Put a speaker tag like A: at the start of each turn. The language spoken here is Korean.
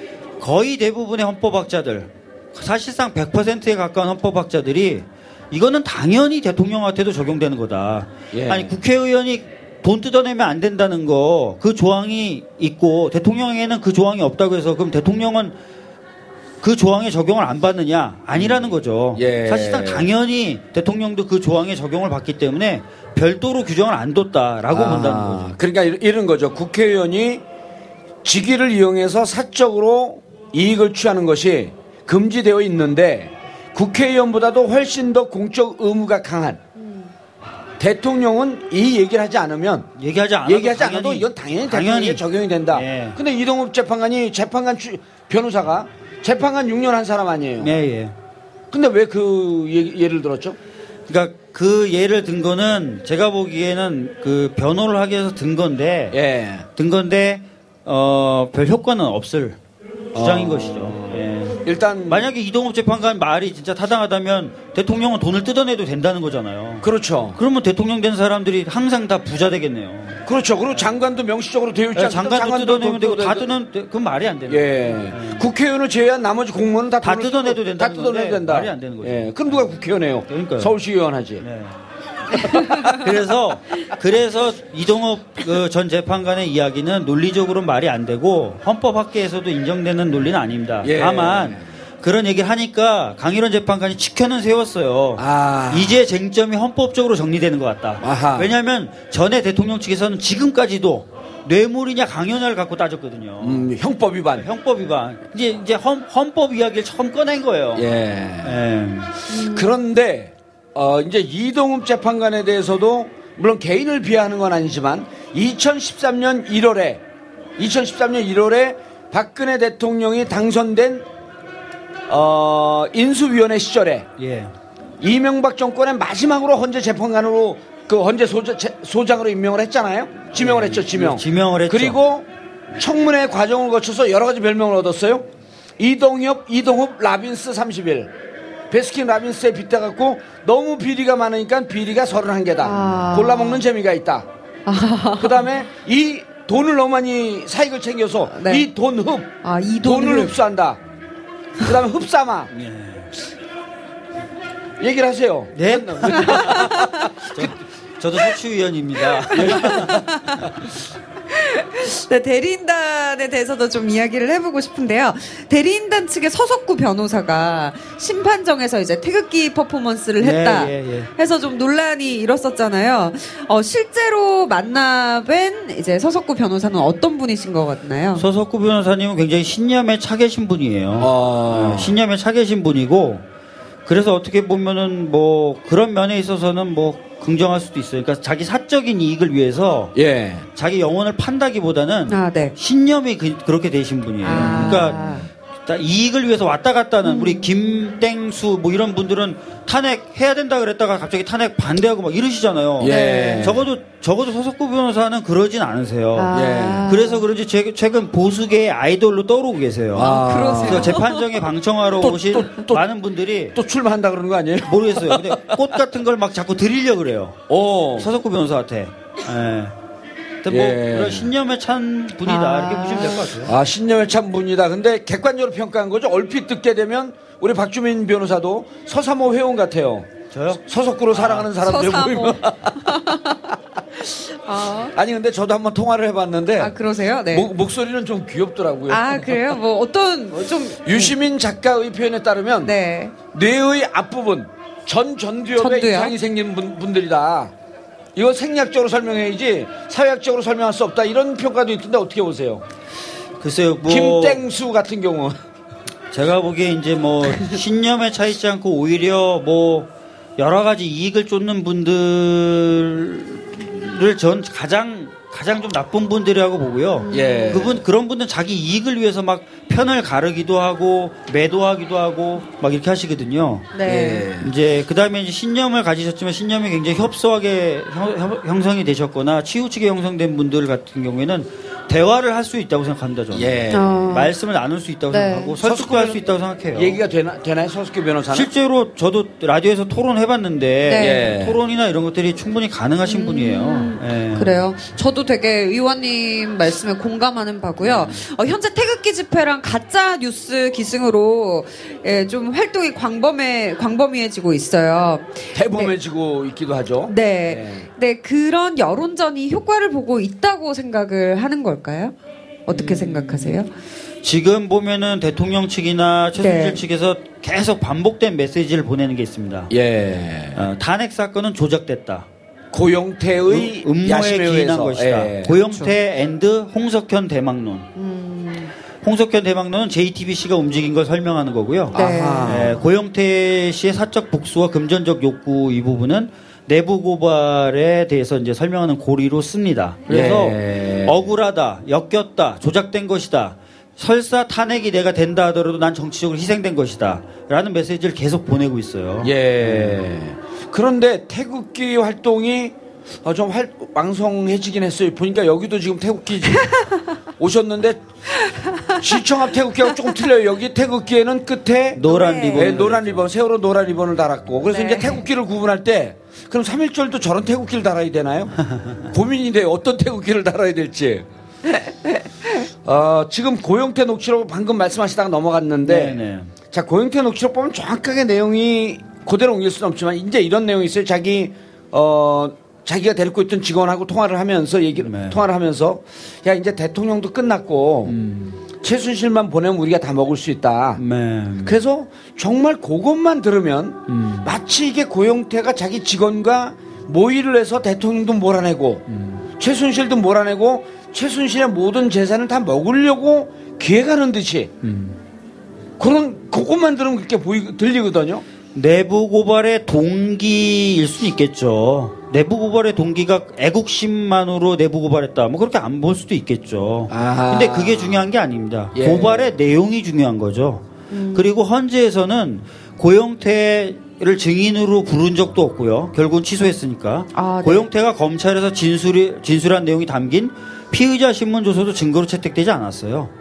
A: 근데 거의 대부분의 헌법학자들 사실상 100%에 가까운 헌법학자들이 이거는 당연히 대통령한테도 적용되는 거다.
B: 예.
A: 아니 국회의원이 돈 뜯어내면 안 된다는 거 그 조항이 있고 대통령에는 그 조항이 없다고 해서 그럼 대통령은 그 조항에 적용을 안 받느냐 아니라는 거죠.
B: 예.
A: 사실상 당연히 대통령도 그 조항에 적용을 받기 때문에 별도로 규정을 안 뒀다라고
B: 아,
A: 본다는 거죠.
B: 그러니까 이- 이런 거죠. 국회의원이 직위를 이용해서 사적으로 이익을 취하는 것이 금지되어 있는데 국회의원보다도 훨씬 더 공적 의무가 강한 대통령은 이 얘기를 하지 않으면
A: 얘기하지 않아도
B: 얘기하지 않아도
A: 당연히-
B: 이건 당연히 대통령에
A: 당연히
B: 적용이 된다.
A: 예.
B: 근데 이동욱 재판관이 재판관 추- 변호사가 재판관 6년 한 사람 아니에요.
A: 예, 예.
B: 근데 왜 그 예를 들었죠?
A: 그러니까 그 예를 든 거는 제가 보기에는 그 변호를 하기 위해서 든 건데
B: 예.
A: 든 건데 어, 별 효과는 없을 주장인 것이죠. 예.
B: 일단
A: 만약에 이동욱 재판관 말이 진짜 타당하다면 대통령은 돈을 뜯어내도 된다는 거잖아요.
B: 그렇죠.
A: 그러면 대통령 된 사람들이 항상 다 부자 되겠네요.
B: 그렇죠. 그리고 장관도 명시적으로 되어 있지 않습니까?
A: 네, 예, 장관도 뜯어내면 되고 다
B: 뜯어-
A: 뜯는 그건 말이 안 되는
B: 예. 국회의원을 제외한 나머지 공무원은 다,
A: 다
B: 돈을
A: 뜯어내도
B: 뜯어-
A: 된다는
B: 다 뜯어내도
A: 건데
B: 된다.
A: 말이 안 되는 거죠.
B: 예. 그럼 누가 국회의원해요?
A: 그러니까요.
B: 서울시의원 하지.
A: 네. 그래서 그래서 이동업 그전 재판관의 이야기는 논리적으로 말이 안 되고 헌법학계에서도 인정되는 논리는 아닙니다.
B: 예.
A: 다만 그런 얘기 하니까 강일원 재판관이 지켜는 세웠어요.
B: 아.
A: 이제 쟁점이 헌법적으로 정리되는 것 같다.
B: 아하.
A: 왜냐하면 전에 대통령 측에서는 지금까지도 뇌물이냐 강요냐를 갖고 따졌거든요.
B: 음, 형법 위반.
A: 형법 위반. 이제 이제 헌, 헌법 이야기를 처음 꺼낸 거예요.
B: 예.
A: 예.
B: 그런데 어, 이제 이동욱 재판관에 대해서도 물론 개인을 비하하는 건 아니지만 2013년 1월에 2013년 1월에 박근혜 대통령이 당선된 어, 인수위원회 시절에
A: 예.
B: 이명박 정권의 마지막으로 헌재 재판관으로 그 헌재 소장, 제- 소장으로 임명을 했잖아요. 지명을 했죠, 지명.
A: 예, 지명을 했죠.
B: 그리고 청문회 과정을 거쳐서 여러 가지 별명을 얻었어요. 이동엽, 이동흡, 라빈스 30일. 베스킨 라빈스에 빗대갖고 너무 비리가 많으니까 비리가 31개다.
C: 아.
B: 골라먹는 재미가 있다. 그 다음에 이 돈을 너무 많이 사익을 챙겨서
C: 네.
B: 이 돈흡.
C: 아, 이 돈을-
B: 돈을 흡수한다. 그 다음에 흡사마. 얘기를 하세요.
A: 네. 저, 저도 소추위원입니다.
C: 네, 대리인단에 대해서도 좀 이야기를 해보고 싶은데요. 대리인단 측의 서석구 변호사가 심판정에서 이제 태극기 퍼포먼스를
A: 네,
C: 했다
A: 예, 예.
C: 해서 좀 논란이 일었었잖아요. 어, 실제로 만나뵌 이제 서석구 변호사는 어떤 분이신 것 같나요?
A: 서석구 변호사님은 굉장히 신념에 차 계신 분이에요.
B: 아.
A: 어, 신념에 차 계신 분이고 그래서 어떻게 보면은 뭐 그런 면에 있어서는 뭐 긍정할 수도 있어요. 그러니까 자기 사적인 이익을 위해서
B: 예.
A: 자기 영혼을 판다기보다는
C: 아, 네.
A: 신념이 그, 렇게 되신 분이에요.
C: 아. 음.
A: 그러니까 다 이익을 위해서 왔다 갔다는 우리 김땡수 뭐 이런 분들은 탄핵 해야 된다 그랬다가 갑자기 탄핵 반대하고 막 이러시잖아요.
C: 어. 네,
B: 예.
A: 적어도 적어도 서석구 변호사는 그러진 않으세요.
C: 아.
A: 그래서 그런지 최- 최근 보수계의 아이돌로 떠오르고 계세요.
B: 아,
C: 그러세요.
A: 그래서 재판정에 방청하러
B: 또,
A: 오신
B: 또, 또.
A: 많은 분들이
B: 또 출마한다 그러는 거 아니에요?
C: 뭐.
A: 모르겠어요. 근데 꽃 같은 걸 막 자꾸 드리려 그래요.
B: 오.
A: 서석구 변호사한테. 예. 근데 뭐
B: 예.
A: 그런 신념에 찬 분이다
C: 아.
A: 이렇게 보시면 될 것 같아요.
B: 아, 신념의 참 분이다. 근데 객관적으로 평가한 거죠. 얼핏 듣게 되면 우리 박주민 변호사도 서사모 회원 같아요.
A: 저요?
B: 서석구로 사랑하는 사람들
C: 서사모.
B: 모임.
C: 아,
B: 아니 근데 저도 한번 통화를 해봤는데
C: 아, 그러세요? 네.
A: 뭐-
B: 목, 목소리는 좀 귀엽더라고요.
C: 아, 그래요? 뭐 어떤 좀.
B: 유시민 작가의 표현에 따르면
C: 네.
B: 뇌의 앞부분 전 전두엽에
C: 전두엽?
B: 이상이 생긴 분, 분들이다. 이거 생략적으로 설명해야지 사회학적으로 설명할 수 없다 이런 평가도 있던데 어떻게 보세요?
A: 글쎄요. 뭐
B: 김땡수 같은 경우
A: 제가 보기에 이제 뭐 신념에 차 있지 않고 오히려 뭐 여러 가지 이익을 쫓는 분들을 전 가장 가장 좀 나쁜 분들이라고 보고요.
B: 예.
A: 그분 그런 분들은 자기 이익을 위해서 막 편을 가르기도 하고 매도하기도 하고 막 이렇게 하시거든요. 예.
C: 네.
A: 이제 그다음에 이제 신념을 가지셨지만 신념이 굉장히 협소하게 형- 형- 형성이 되셨거나 치우치게 형성된 분들 같은 경우에는 대화를 할 수 있다고 생각합니다. 저는.
B: 예.
C: 어.
A: 말씀을 나눌 수 있다고
C: 네.
A: 생각하고 설득도 할 수 있다고 생각해요.
B: 얘기가 되나 되나요 서숙규 변호사는?
A: 실제로 저도 라디오에서 토론해봤는데
C: 네. 음.
B: 예.
A: 토론이나 이런 것들이 충분히 가능하신 분이에요. 예.
C: 그래요. 저도 되게 의원님 말씀에 공감하는 바고요. 어, 현재 태극기 집회랑 가짜 뉴스 기승으로 예, 좀 활동이 광범해 광범위해지고 있어요.
B: 대범해지고 있기도 하죠.
C: 네, 네 그런 여론전이 효과를 보고 있다고 생각을 하는 걸까요?
A: 음.
C: 어떻게 생각하세요?
A: 지금 보면은 대통령 측이나 최순실
C: 네.
A: 측에서 계속 반복된 메시지를 보내는 게 있습니다.
B: 예.
A: 어, 탄핵 사건은 조작됐다.
B: 고영태의 야심에
A: 음모에 기인한
B: 의해서
A: 것이다.
B: 예.
A: 고영태 앤드 홍석현 대망론.
B: 음.
A: 홍석현 대망론은 JTBC가 움직인 걸 설명하는 거고요.
C: 네.
B: 아하.
A: 예, 고영태 씨의 사적 복수와 금전적 욕구 이 부분은 내부 고발에 대해서 이제 설명하는 고리로 씁니다. 그래서
B: 예.
A: 억울하다, 엮였다, 조작된 것이다. 설사 탄핵이 내가 된다 하더라도 난 정치적으로 희생된 것이다. 라는 메시지를 계속 보내고 있어요.
B: 예. 그런데 태극기 활동이 어, 좀 활, 왕성해지긴 했어요. 보니까 여기도 지금 태극기 지- 오셨는데 시청 앞 태극기하고 조금 틀려요. 여기 태극기에는 끝에
A: 노란
C: 네.
A: 리본.
B: 네, 노란 리본, 세월호 노란 리본을 달았고 그래서
C: 네.
B: 이제 태극기를 구분할 때 그럼 삼일절도 저런 태극기를 달아야 되나요? 고민이 돼요. 어떤 태극기를 달아야 될지. 어, 지금 고영태 녹취록 방금 말씀하시다가 넘어갔는데
A: 네, 네.
B: 자 고영태 녹취록 보면 정확하게 내용이 그대로 옮길 수는 없지만 이제 이런 내용이 있어요. 자기 어 자기가 데리고 있던 직원하고 통화를 하면서 얘기
A: 네.
B: 통화를 하면서 야 이제 대통령도 끝났고 최순실만 보내면 우리가 다 먹을 수 있다.
A: 네.
B: 그래서 정말 그것만 들으면
A: 음.
B: 마치 이게 고영태가 자기 직원과 모의를 해서 대통령도 몰아내고
A: 음.
B: 최순실도 몰아내고 최순실의 모든 재산을 다 먹으려고 기획하는 듯이
A: 음.
B: 그런 그것만 들으면 그렇게 보이 들리거든요.
A: 내부 고발의 동기일 수 있겠죠. 내부 고발의 동기가 애국심만으로 내부 고발했다. 뭐 그렇게 안 볼 수도 있겠죠.
B: 아.
A: 근데 그게 중요한 게 아닙니다.
B: 예.
C: 음.
A: 고발의 내용이 중요한 거죠. 그리고 헌재에서는 고영태 를 증인으로 부른 적도 없고요. 결국은 취소했으니까.
C: 아, 네.
A: 고영태가 검찰에서 진술이, 진술한 내용이 담긴 피의자 신문조서도 증거로 채택되지 않았어요.